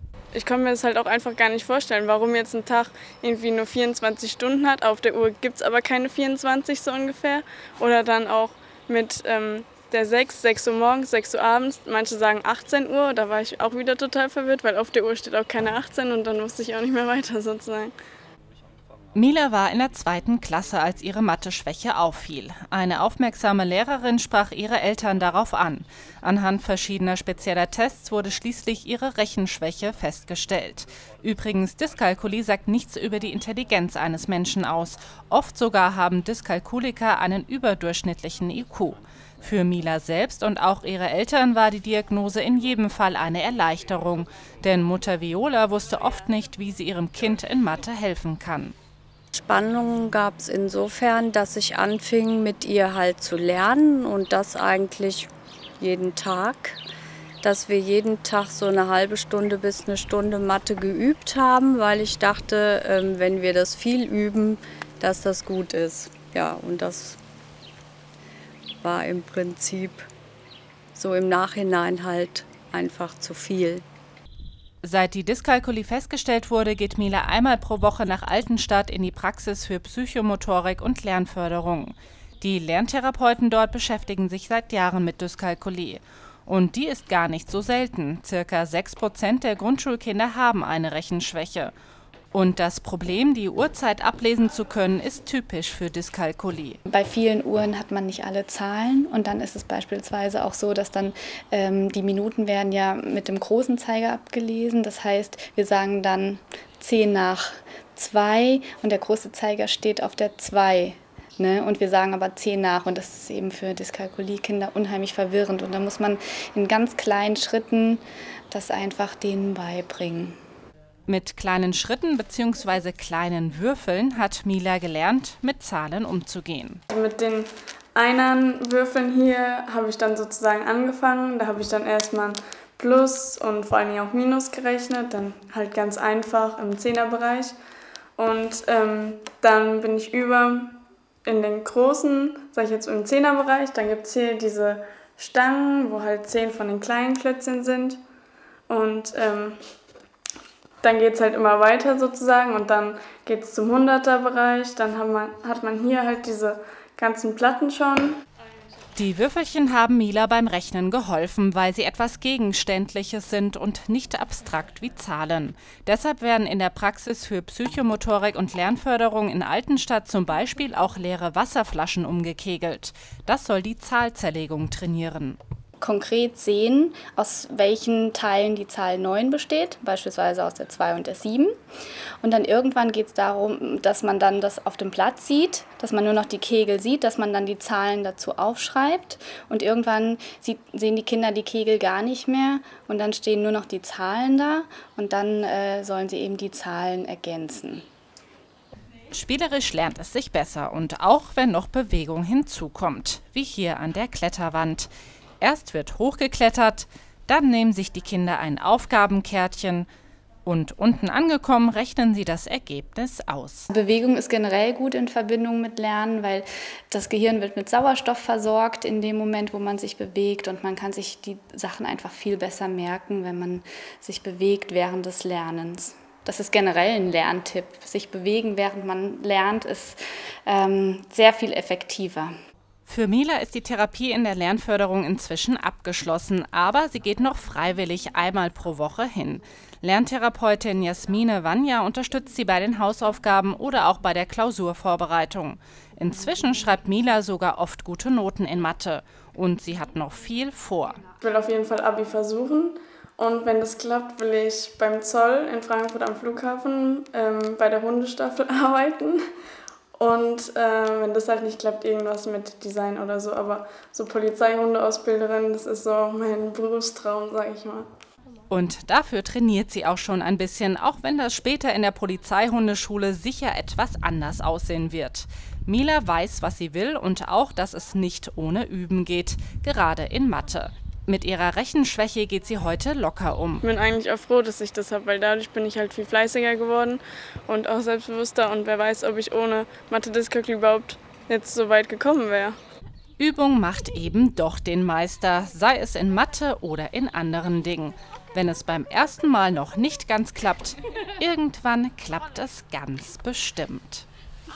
ich kann mir das halt auch einfach gar nicht vorstellen, warum jetzt ein Tag irgendwie nur 24 Stunden hat. Auf der Uhr gibt es aber keine 24 so ungefähr. Oder dann auch mit ähm, der 6, 6 Uhr morgens, 6 Uhr abends. Manche sagen 18 Uhr, da war ich auch wieder total verwirrt, weil auf der Uhr steht auch keine 18 und dann wusste ich auch nicht mehr weiter sozusagen. Mila war in der zweiten Klasse, als ihre Mathe-Schwäche auffiel. Eine aufmerksame Lehrerin sprach ihre Eltern darauf an. Anhand verschiedener spezieller Tests wurde schließlich ihre Rechenschwäche festgestellt. Übrigens, Dyskalkulie sagt nichts über die Intelligenz eines Menschen aus. Oft sogar haben Dyskalkuliker einen überdurchschnittlichen IQ. Für Mila selbst und auch ihre Eltern war die Diagnose in jedem Fall eine Erleichterung, denn Mutter Viola wusste oft nicht, wie sie ihrem Kind in Mathe helfen kann. Spannungen gab es insofern, dass ich anfing, mit ihr halt zu lernen und das eigentlich jeden Tag. Dass wir jeden Tag so eine halbe Stunde bis eine Stunde Mathe geübt haben, weil ich dachte, ähm, wenn wir das viel üben, dass das gut ist. Ja, und das war im Prinzip so im Nachhinein halt einfach zu viel. Seit die Dyskalkulie festgestellt wurde, geht Mila einmal pro Woche nach Altenstadt in die Praxis für Psychomotorik und Lernförderung. Die Lerntherapeuten dort beschäftigen sich seit Jahren mit Dyskalkulie. Und die ist gar nicht so selten. Circa 6 Prozent der Grundschulkinder haben eine Rechenschwäche. Und das Problem, die Uhrzeit ablesen zu können, ist typisch für Dyskalkulie. Bei vielen Uhren hat man nicht alle Zahlen und dann ist es beispielsweise auch so, dass dann ähm, die Minuten werden ja mit dem großen Zeiger abgelesen. Das heißt, wir sagen dann 10 nach 2 und der große Zeiger steht auf der 2. Ne? Und wir sagen aber 10 nach und das ist eben für Dyskalkulie-Kinder unheimlich verwirrend. Und da muss man in ganz kleinen Schritten das einfach denen beibringen. Mit kleinen Schritten bzw. kleinen Würfeln hat Mila gelernt, mit Zahlen umzugehen. Mit den Einern Würfeln hier habe ich dann sozusagen angefangen. Da habe ich dann erstmal Plus und vor allem auch Minus gerechnet, dann halt ganz einfach im Zehnerbereich. Und ähm, dann bin ich über in den großen, sage ich jetzt im Zehnerbereich. Dann gibt es hier diese Stangen, wo halt zehn von den kleinen Klötzchen sind. Und ähm, dann geht es halt immer weiter sozusagen und dann geht es zum 100er-Bereich. Dann hat man, hat man hier halt diese ganzen Platten schon. Die Würfelchen haben Mila beim Rechnen geholfen, weil sie etwas Gegenständliches sind und nicht abstrakt wie Zahlen. Deshalb werden in der Praxis für Psychomotorik und Lernförderung in Altenstadt zum Beispiel auch leere Wasserflaschen umgekegelt. Das soll die Zahlzerlegung trainieren konkret sehen, aus welchen Teilen die Zahl 9 besteht, beispielsweise aus der 2 und der 7. Und dann irgendwann geht es darum, dass man dann das auf dem Blatt sieht, dass man nur noch die Kegel sieht, dass man dann die Zahlen dazu aufschreibt. Und irgendwann sieht, sehen die Kinder die Kegel gar nicht mehr und dann stehen nur noch die Zahlen da und dann äh, sollen sie eben die Zahlen ergänzen. Spielerisch lernt es sich besser und auch wenn noch Bewegung hinzukommt, wie hier an der Kletterwand. Erst wird hochgeklettert, dann nehmen sich die Kinder ein Aufgabenkärtchen und unten angekommen rechnen sie das Ergebnis aus. Bewegung ist generell gut in Verbindung mit Lernen, weil das Gehirn wird mit Sauerstoff versorgt in dem Moment, wo man sich bewegt und man kann sich die Sachen einfach viel besser merken, wenn man sich bewegt während des Lernens. Das ist generell ein Lerntipp. Sich bewegen, während man lernt, ist ähm, sehr viel effektiver. Für Mila ist die Therapie in der Lernförderung inzwischen abgeschlossen, aber sie geht noch freiwillig einmal pro Woche hin. Lerntherapeutin Jasmine Vanya unterstützt sie bei den Hausaufgaben oder auch bei der Klausurvorbereitung. Inzwischen schreibt Mila sogar oft gute Noten in Mathe und sie hat noch viel vor. Ich will auf jeden Fall Abi versuchen und wenn das klappt, will ich beim Zoll in Frankfurt am Flughafen ähm, bei der Hundestaffel arbeiten und äh, wenn das halt nicht klappt, irgendwas mit Design oder so. Aber so Polizeihundeausbilderin, das ist so mein Berufstraum, sag ich mal. Und dafür trainiert sie auch schon ein bisschen, auch wenn das später in der Polizeihundeschule sicher etwas anders aussehen wird. Mila weiß, was sie will und auch, dass es nicht ohne Üben geht, gerade in Mathe. Mit ihrer Rechenschwäche geht sie heute locker um. Ich bin eigentlich auch froh, dass ich das habe, weil dadurch bin ich halt viel fleißiger geworden und auch selbstbewusster und wer weiß, ob ich ohne Mathe-Dyskalkulie überhaupt jetzt so weit gekommen wäre. Übung macht eben doch den Meister, sei es in Mathe oder in anderen Dingen. Wenn es beim ersten Mal noch nicht ganz klappt, irgendwann klappt es ganz bestimmt.